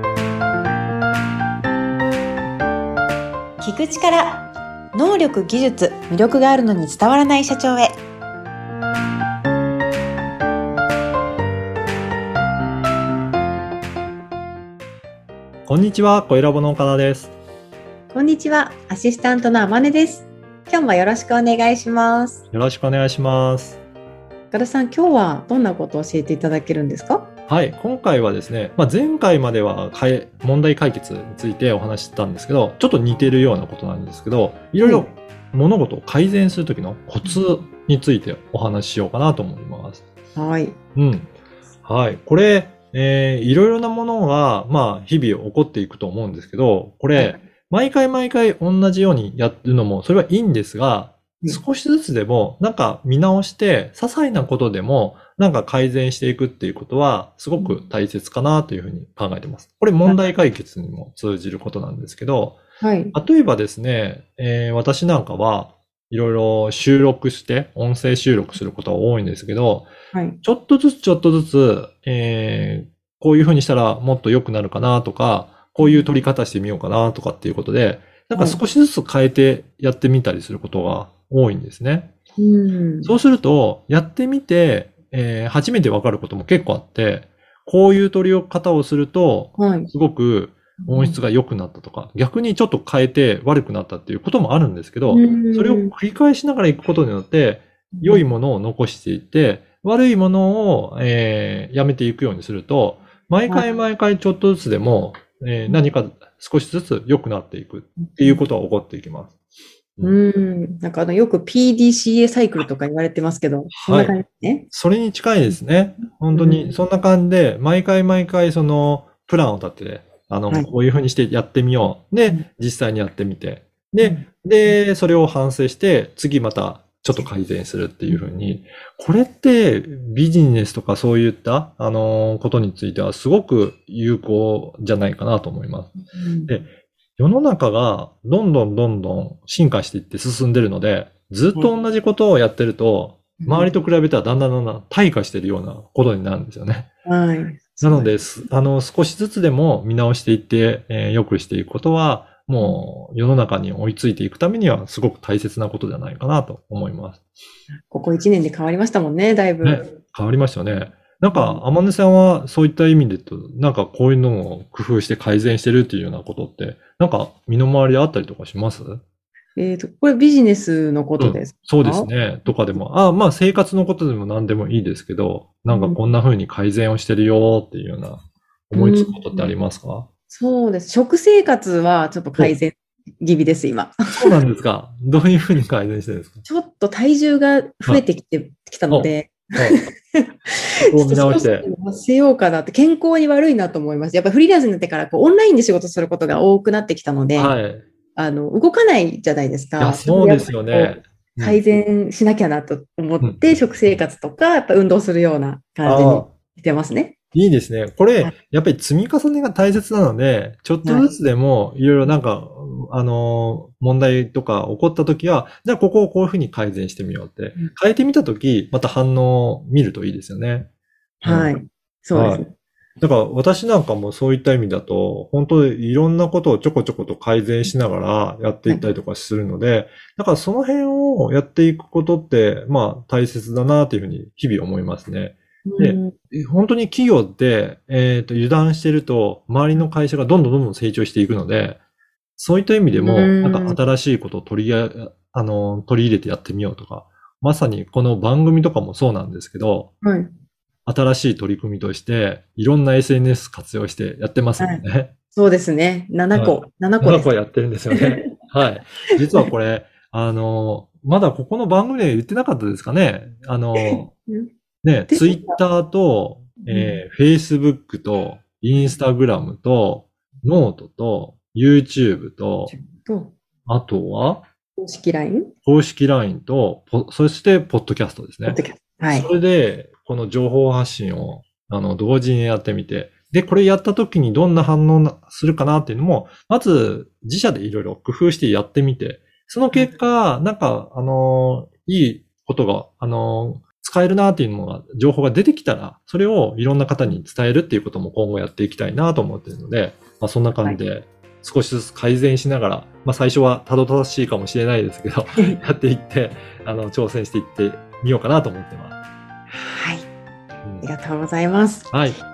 聞く力能力技術魅力があるのに伝わらない社長へ。こんにちは、小ラボの岡田です。こんにちはアシスタントのあまねです。今日もよろしくお願いします。よろしくお願いします。岡田さん今日はどんなことを教えていただけるんですか？はい、今回はですね、まあ、前回までは問題解決についてお話ししてたんですけど、ちょっと似てるようなことなんですけど、いろいろ物事を改善するときのコツについてお話ししようかなと思います。はいうん。はい。これ、えーいろいろなものが、まあ、日々起こっていくと思うんですけど、これ、はい毎回毎回同じようにやるのも、それはいいんですが、うん少しずつでも、なんか見直して、些細なことでも、なんか改善していくっていうことは、すごく大切かなというふうに考えてます。これ問題解決にも通じることなんですけど、はい。例えばですね、えー私なんかは、いろいろ収録して、音声収録することが多いんですけど、はい。ちょっとずつちょっとずつ、えーこういう風にしたらもっと良くなるかなとか、こういう取り方してみようかなとかっていうことで、なんか少しずつ変えてやってみたりすることが多いんですね。うんそうすると、やってみて、えー初めてわかることも結構あって、こういう取り方をすると、はいすごく音質が良くなったとか、逆にちょっと変えて悪くなったっていうこともあるんですけど、うんそれを繰り返しながらいくことによって、良いものを残していって、悪いものを、えーやめていくようにすると、毎回毎回ちょっとずつでも、えー何か少しずつ良くなっていくっていうことが起こっていきます。うんなんかあのよく PDCA サイクルとか言われてますけど、そんな感じですね？それに近いですね。本当うんに、そんな感じで、毎回毎回その、プランを立てて、あの、はいこういうふうにしてやってみよう。でうん、実際にやってみて。で、で、それを反省して、次またちょっと改善するっていうふうに、これってビジネスとかそういった、あの、ことについてはすごく有効じゃないかなと思います。うんで世の中がどんどんどんどん進化していって進んでるので、ずっと同じことをやってると、周りと比べたらだんだんだんだん退化しているようなことになるんですよね。はい。なので、すあの、少しずつでも見直していって、えー良くしていくことは、もう世の中に追いついていくためにはすごく大切なことじゃないかなと思います。ここ1年で変わりましたもんね、だいぶ。ね変わりましたよね。なんか、天音さんはそういった意味でと、なんかこういうのを工夫して改善してるっていうようなことって、なんか身の回りであったりとかします？えっと、これビジネスのことですか、そうですね。とかでも、あまあ生活のことでも何でもいいですけど、なんかこんな風に改善をしてるよっていうような思いつくことってありますか、そうです。食生活はちょっと改善気味です、今。そうなんですか。どういう風に改善してるんですか？ちょっと体重が増えてきてきたので、はい。こう見直して。せようかなって、健康に悪いなと思います。やっぱフリーランスになってからこうオンラインで仕事することが多くなってきたので、はい。あの動かないじゃないですか。そうですよね。改善しなきゃなと思って、うん食生活とか、やっぱ運動するような感じにしてますね。いいですね。こはれい、やっぱり積み重ねが大切なので、ちょっとずつでも、いろいろなんか、あの、問題とか起こった時は、じゃあここをこういうふうに改善してみようってうん、変えてみた時、また反応を見るといいですよね。はい。そうですね。だから私なんかもそういった意味だと、本当にいろんなことをちょこちょこと改善しながらやっていったりとかするので、だからその辺をやっていくことって、まあ大切だなというふうに日々思いますね。でうん本当に企業って、えっ、と、油断してると、周りの会社がどんどんどんどん成長していくので、そういった意味でも、うんなんか新しいことを取りあ、あの、取り入れてやってみようとか、まさにこの番組とかもそうなんですけど、はい。新しい取り組みとして、いろんな SNS 活用してやってますもんね。そうですね。7個。7個で7す個。やってるんですよね。はい。実はこれ、あの、まだここの番組で言ってなかったですかね？あの、ですツイッターと、えー、Facebook と、Instagram と、ノートと、YouTube と、と、あとは、公式 LINE? 公式 LINE と、ポそして、ポッドキャストですねポッド。キャストはい。それで、この情報発信を、あの、同時にやってみて、で、これやった時にどんな反応なするかなっていうのも、まず、自社でいろいろ工夫してやってみて、その結果、なんか、あの、いいことが、あの、使えるなっていうのが、情報が出てきたら、それをいろんな方に伝えるっていうことも今後やっていきたいなと思ってるので、まあそんな感じで、少しずつ改善しながら、まあ最初はたどたどしいかもしれないですけど、やっていって、あの、挑戦していってみようかなと思ってます。はい。うんありがとうございます。はい。ね